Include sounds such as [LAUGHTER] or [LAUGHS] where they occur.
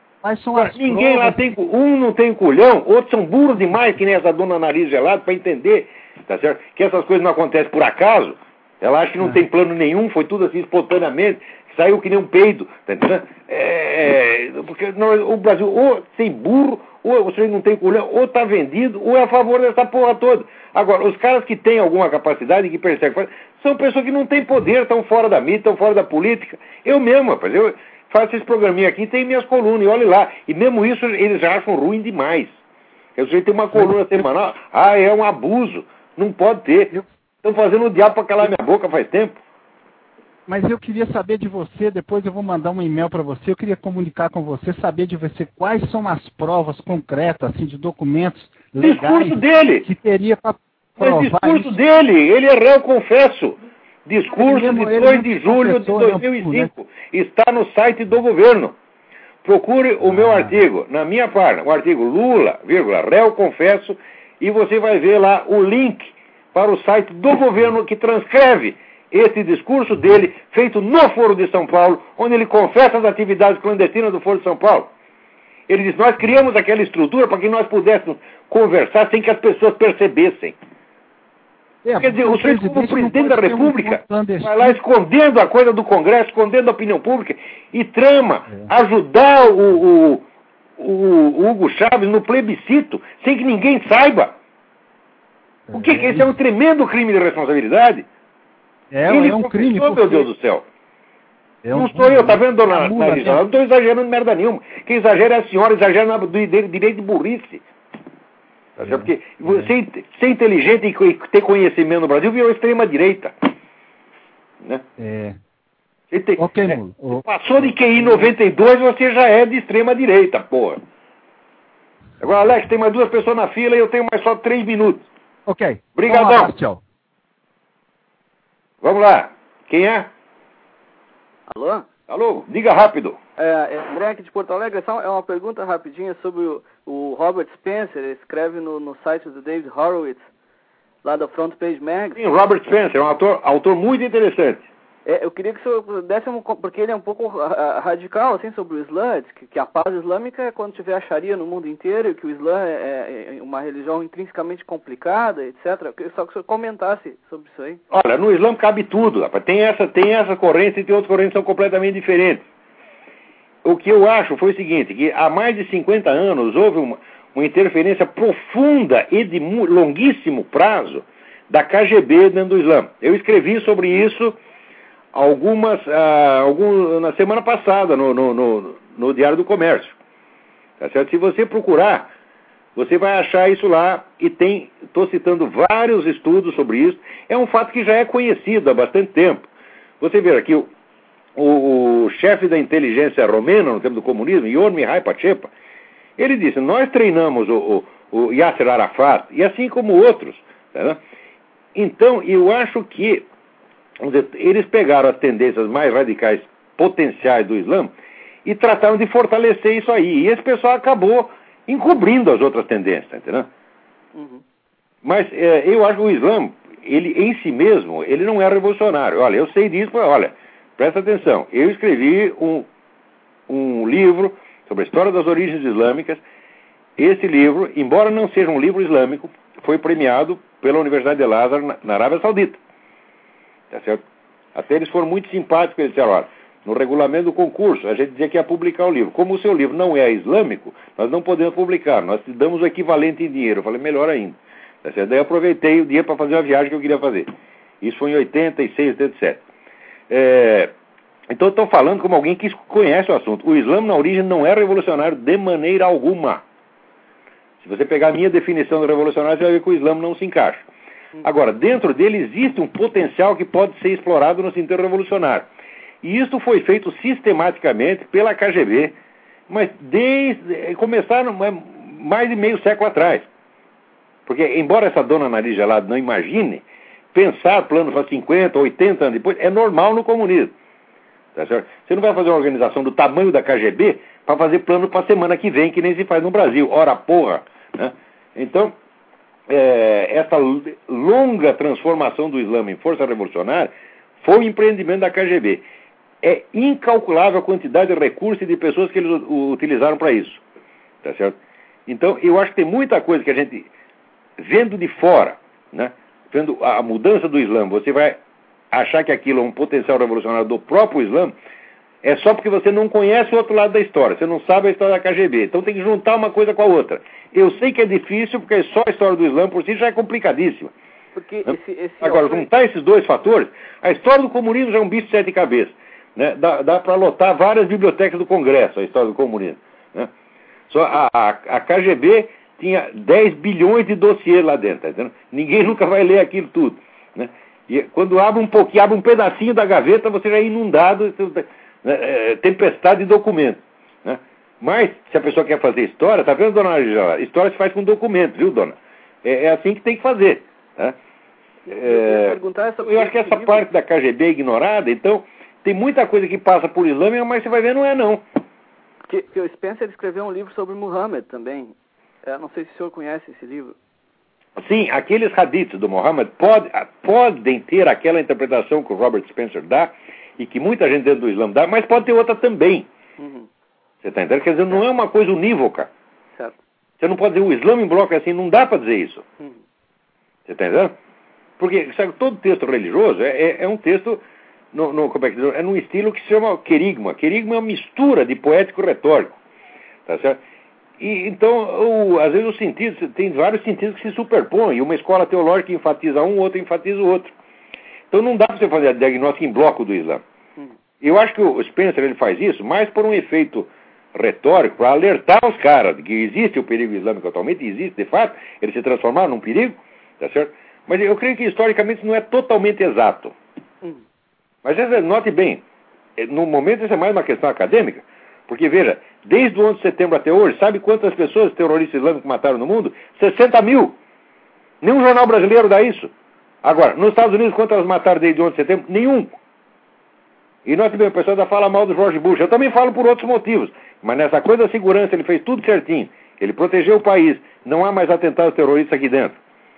Mas são as Ninguém provas. lá tem. Um não tem culhão, outros são burros demais, que nem essa dona nariz gelado, para entender tá certo? que essas coisas não acontecem por acaso. Ela acha que não é. tem plano nenhum, foi tudo assim espontaneamente, saiu que nem um peido. Tá entendendo? É, é porque o Brasil ou tem burro, ou você não tem culhão, ou está vendido, ou é a favor dessa porra toda. Agora, os caras que têm alguma capacidade, que percebem, são pessoas que não têm poder, estão fora da mídia, estão fora da política. Eu mesmo, rapaz, eu faço esse programinha aqui, tem minhas colunas, e olhe lá. E mesmo isso eles acham ruim demais. Eu sei tem uma coluna semanal, ah, é um abuso. Não pode ter. Estão fazendo o diabo para calar minha boca faz tempo. Mas eu queria saber de você, depois eu vou mandar um e-mail para você, eu queria comunicar com você, saber de você quais são as provas concretas, assim, de documentos legais discurso dele. que teria para provar discurso isso. dele, ele é réu, confesso. Discurso de 2 de julho de 2005. Está no site do governo. Procure o ah. meu artigo, na minha página, o artigo Lula, vírgula, réu, confesso, e você vai ver lá o link para o site do governo que transcreve esse discurso dele, feito no Foro de São Paulo, onde ele confessa as atividades clandestinas do Foro de São Paulo. Ele diz: Nós criamos aquela estrutura para que nós pudéssemos conversar sem que as pessoas percebessem. É, Quer dizer, o senhor, como presidente da República, um vai lá escondendo a coisa do Congresso, escondendo a opinião pública e trama é. ajudar o, o, o, Hugo Chaves no plebiscito sem que ninguém saiba. O que, é, que esse é um tremendo crime de responsabilidade? É, Ele é um crime. Porque... Meu Deus do céu. É um... Não sou eu, tá vendo, dona Marisa? Eu não estou exagerando merda nenhuma. Quem exagera é a senhora, exagera no direito de burrice. Tá é. Porque você ser inteligente e ter conhecimento no Brasil virou extrema-direita. Né? É. Tem, okay, é, passou de QI 92, você já é de extrema-direita, porra. Agora, Alex, tem mais duas pessoas na fila e eu tenho mais só três minutos. Ok. Obrigadão. tchau. Vamos lá. Quem é? Alô? Alô, diga rápido. É, é André aqui de Porto Alegre. Só é uma pergunta rapidinha sobre o, o Robert Spencer. Ele escreve no, no site do David Horowitz, lá da Front Page Magazine. Sim, Robert Spencer, é um autor, autor muito interessante. É, eu queria que o senhor desse um, porque ele é um pouco radical assim sobre o Islã, que, que, a paz islâmica é quando tiver a Sharia no mundo inteiro, que o Islã é, é, é uma religião intrinsecamente complicada, etc. Eu queria só que o senhor comentasse sobre isso aí. Olha, no Islã cabe tudo. Tem essa, tem essa corrente e tem outras correntes que são completamente diferentes. O que eu acho foi o seguinte, que há mais de 50 anos houve uma, uma interferência profunda e de longuíssimo prazo da KGB dentro do Islã. Eu escrevi sobre isso algumas ah, algum, na semana passada no, no, no, no, Diário do Comércio. Tá certo? Se você procurar, você vai achar isso lá e tem, estou citando vários estudos sobre isso. É um fato que já é conhecido há bastante tempo. Você vê aqui o, o, o chefe da inteligência romena no tempo do comunismo, Ion Mihai Pachepa, ele disse: nós treinamos o, o, o Yasser Arafat e assim como outros. Tá então, eu acho que dizer, eles pegaram as tendências mais radicais potenciais do Islã e trataram de fortalecer isso aí. E esse pessoal acabou encobrindo as outras tendências, entendeu? Uhum. Mas é, eu acho que o Islã, ele em si mesmo, ele não é revolucionário. Olha, eu sei disso, mas olha, presta atenção. Eu escrevi um, um livro sobre a história das origens islâmicas. Esse livro, embora não seja um livro islâmico, foi premiado pela Universidade de Lázaro na, na Arábia Saudita. Tá certo? Até eles foram muito simpáticos, eles disseram, olha, no regulamento do concurso, a gente dizia que ia publicar o livro. Como o seu livro não é islâmico, nós não podemos publicar, nós te damos o equivalente em dinheiro. Eu falei, melhor ainda. Tá certo? Daí eu aproveitei o dia para fazer uma viagem que eu queria fazer. Isso foi em 86, 87. É, então estou falando como alguém que conhece o assunto. O Islã, na origem, não é revolucionário de maneira alguma. Se você pegar a minha definição de revolucionário, você vai ver que o Islã não se encaixa. Agora, dentro dele existe um potencial que pode ser explorado no sentido revolucionário. E isso foi feito sistematicamente pela KGB, mas desde eh, começaram eh, mais de meio século atrás. Porque, embora essa dona nariz gelada não imagine, pensar planos para 50, 80 anos depois é normal no comunismo. Tá? Você não vai fazer uma organização do tamanho da KGB para fazer plano para a semana que vem, que nem se faz no Brasil. Ora, porra! Né? Então, é, essa longa transformação do Islã em força revolucionária foi o empreendimento da KGB. É incalculável a quantidade de recursos e de pessoas que eles utilizaram para isso. Tá certo? Então, eu acho que tem muita coisa que a gente, vendo de fora, né, vendo a mudança do Islã, você vai achar que aquilo é um potencial revolucionário do próprio Islã, é só porque você não conhece o outro lado da história, você não sabe a história da KGB. Então tem que juntar uma coisa com a outra. Eu sei que é difícil, porque só a história do Islã por si já é complicadíssima. Porque esse, esse Agora, juntar esses dois fatores, a história do comunismo já é um bicho de sete cabeças. Né? Dá, dá para lotar várias bibliotecas do Congresso, a história do comunismo. Né? Só a, a, a, KGB tinha 10 bilhões de dossiês lá dentro, tá Ninguém [LAUGHS] nunca vai ler aquilo tudo. Né? E quando abre um pouquinho, abre um pedacinho da gaveta, você já é inundado né, é, tempestade de documentos. Né? Mas, se a pessoa quer fazer história, tá vendo, dona Angela? História se faz com documento, viu, dona? É, é assim que tem que fazer. Tá? É, eu acho que essa parte da KGB é ignorada, então tem muita coisa que passa por islâmica, mas você vai ver, não é não. Que, que o Spencer escreveu um livro sobre Muhammad também. Eu não sei se o senhor conhece esse livro. Sim, aqueles hadiths do Muhammad pode, podem ter aquela interpretação que o Robert Spencer dá, e que muita gente dentro do Islã dá, mas pode ter outra também. Uhum. Você está entendendo? Quer dizer, não é uma coisa unívoca. Certo. Você não pode dizer o Islã em bloco é assim, não dá para dizer isso. Uhum. Você está entendendo? Porque sabe, todo texto religioso é, é, é um texto, no, no, como é, que é num estilo que se chama querigma. Querigma é uma mistura de poético e retórico. Tá certo? E, então, o, às vezes os sentidos, tem vários sentidos que se superpõem. Uma escola teológica enfatiza um, outra enfatiza o outro. Então não dá para você fazer diagnóstico em bloco do Islã. Hum. Eu acho que o Spencer ele faz isso mais por um efeito retórico, para alertar os caras de que existe o perigo islâmico atualmente, existe de fato, ele se transformar num perigo, tá certo? Mas eu creio que historicamente não é totalmente exato. Hum. Mas note bem, é, no momento isso é mais uma questão acadêmica, porque veja, desde o 11 de setembro até hoje, sabe quantas pessoas terroristas islâmicos mataram no mundo? 60 mil! Nenhum jornal brasileiro dá isso. Agora, nos Estados Unidos, quantas mataram desde 11 de setembro? Nenhum. E nós também, o pessoal ainda fala mal do George Bush. Eu também falo por outros motivos. Mas nessa coisa da segurança, ele fez tudo certinho. Ele protegeu o país. Não há mais atentados terroristas aqui dentro.